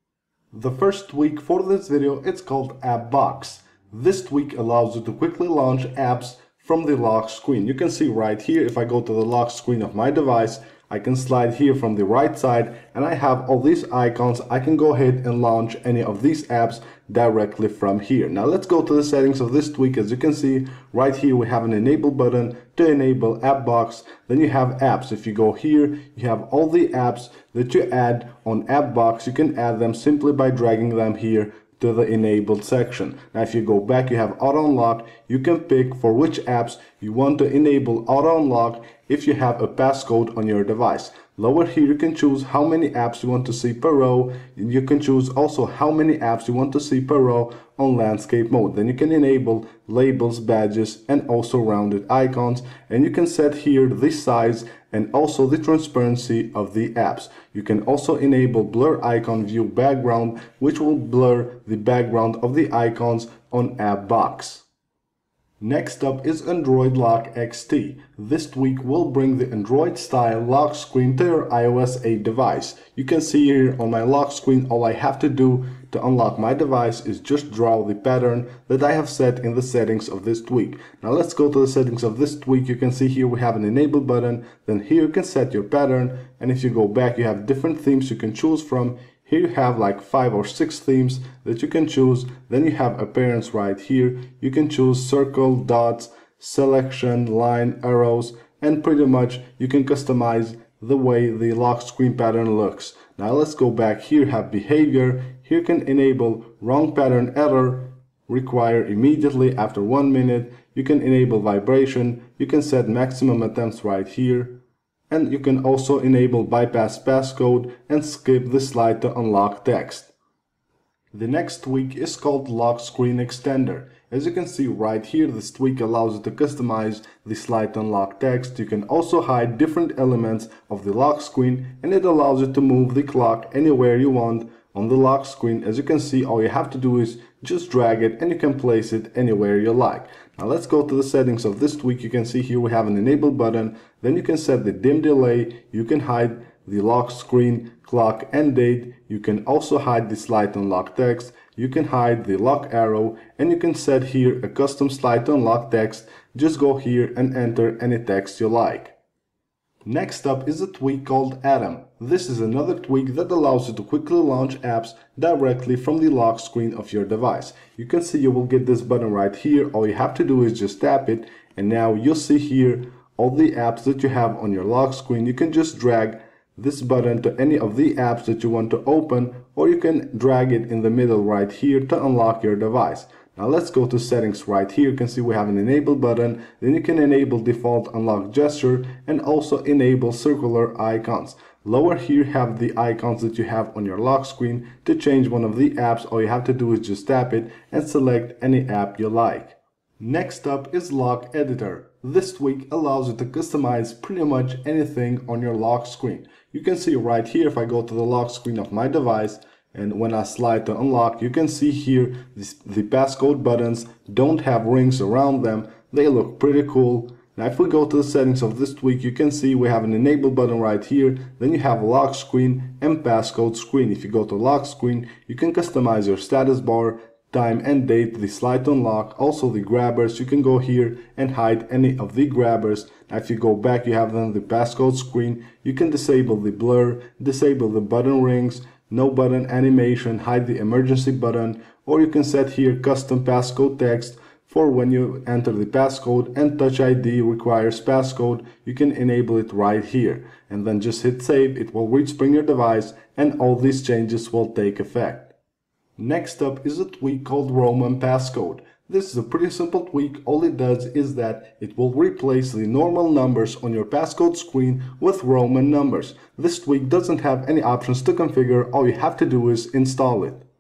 The first tweak for this video is called App Box. This tweak allows you to quickly launch apps from the lock screen. You can see right here, if I go to the lock screen of my device, I can slide here from the right side and I have all these icons. I can go ahead and launch any of these apps directly from here. Now let's go to the settings of this tweak. As you can see right here, we have an enable button to enable app box. Then you have apps. If you go here, you have all the apps that you add on app box. You can add them simply by dragging them here to the enabled section. Now if you go back you have auto unlock you can pick for which apps you want to enable auto unlock if you have a passcode on your device. Lower here you can choose how many apps you want to see per row. You can choose also how many apps you want to see per row on landscape mode. Then you can enable labels, badges and also rounded icons and you can set here the size and also the transparency of the apps. You can also enable blur icon view background which will blur the background of the icons on app box. Next up is Android Lock XT. This tweak will bring the Android style lock screen to your iOS 8 device. You can see here on my lock screen all I have to do to unlock my device is just draw the pattern that I have set in the settings of this tweak. Now let's go to the settings of this tweak. You can see here we have an enable button. Then here you can set your pattern. And if you go back you have different themes you can choose from. Here you have like five or six themes that you can choose. Then you have appearance right here. You can choose circle, dots, selection, line, arrows, and pretty much you can customize the way the lock screen pattern looks. Now let's go back here, have behavior. Here can enable wrong pattern error, require immediately after one minute. You can enable vibration. You can set maximum attempts right here and you can also enable bypass passcode and skip the slide to unlock text. The next tweak is called Lock Screen Extender. As you can see right here, this tweak allows you to customize the slide to unlock text. You can also hide different elements of the lock screen and it allows you to move the clock anywhere you want on the lock screen. As you can see, all you have to do is just drag it and you can place it anywhere you like. Now let's go to the settings of this tweak. You can see here we have an enable button. Then you can set the dim delay. You can hide the lock screen, clock and date. You can also hide the slide unlock text. You can hide the lock arrow and you can set here a custom slide unlock text. Just go here and enter any text you like. Next up is a tweak called Atom. This is another tweak that allows you to quickly launch apps directly from the lock screen of your device. You can see you will get this button right here. All you have to do is just tap it and now you'll see here all the apps that you have on your lock screen. You can just drag this button to any of the apps that you want to open or you can drag it in the middle right here to unlock your device. Now let's go to settings right here. You can see we have an enable button. Then you can enable default unlock gesture and also enable circular icons. Lower here have the icons that you have on your lock screen. To change one of the apps, all you have to do is just tap it and select any app you like. Next up is Lock Editor. This tweak allows you to customize pretty much anything on your lock screen. You can see right here if I go to the lock screen of my device, and when I slide to unlock you can see here this, the passcode buttons don't have rings around them. They look pretty cool. Now if we go to the settings of this tweak you can see we have an enable button right here. Then you have lock screen and passcode screen. If you go to lock screen you can customize your status bar time and date the slide to unlock also the grabbers. You can go here and hide any of the grabbers. Now if you go back you have then the passcode screen. You can disable the blur disable the button rings no button animation, hide the emergency button, or you can set here custom passcode text for when you enter the passcode and Touch ID requires passcode, you can enable it right here. And then just hit save, it will respring your device and all these changes will take effect. Next up is a tweak called Roman passcode. This is a pretty simple tweak, all it does is that it will replace the normal numbers on your passcode screen with Roman numbers. This tweak doesn't have any options to configure, all you have to do is install it.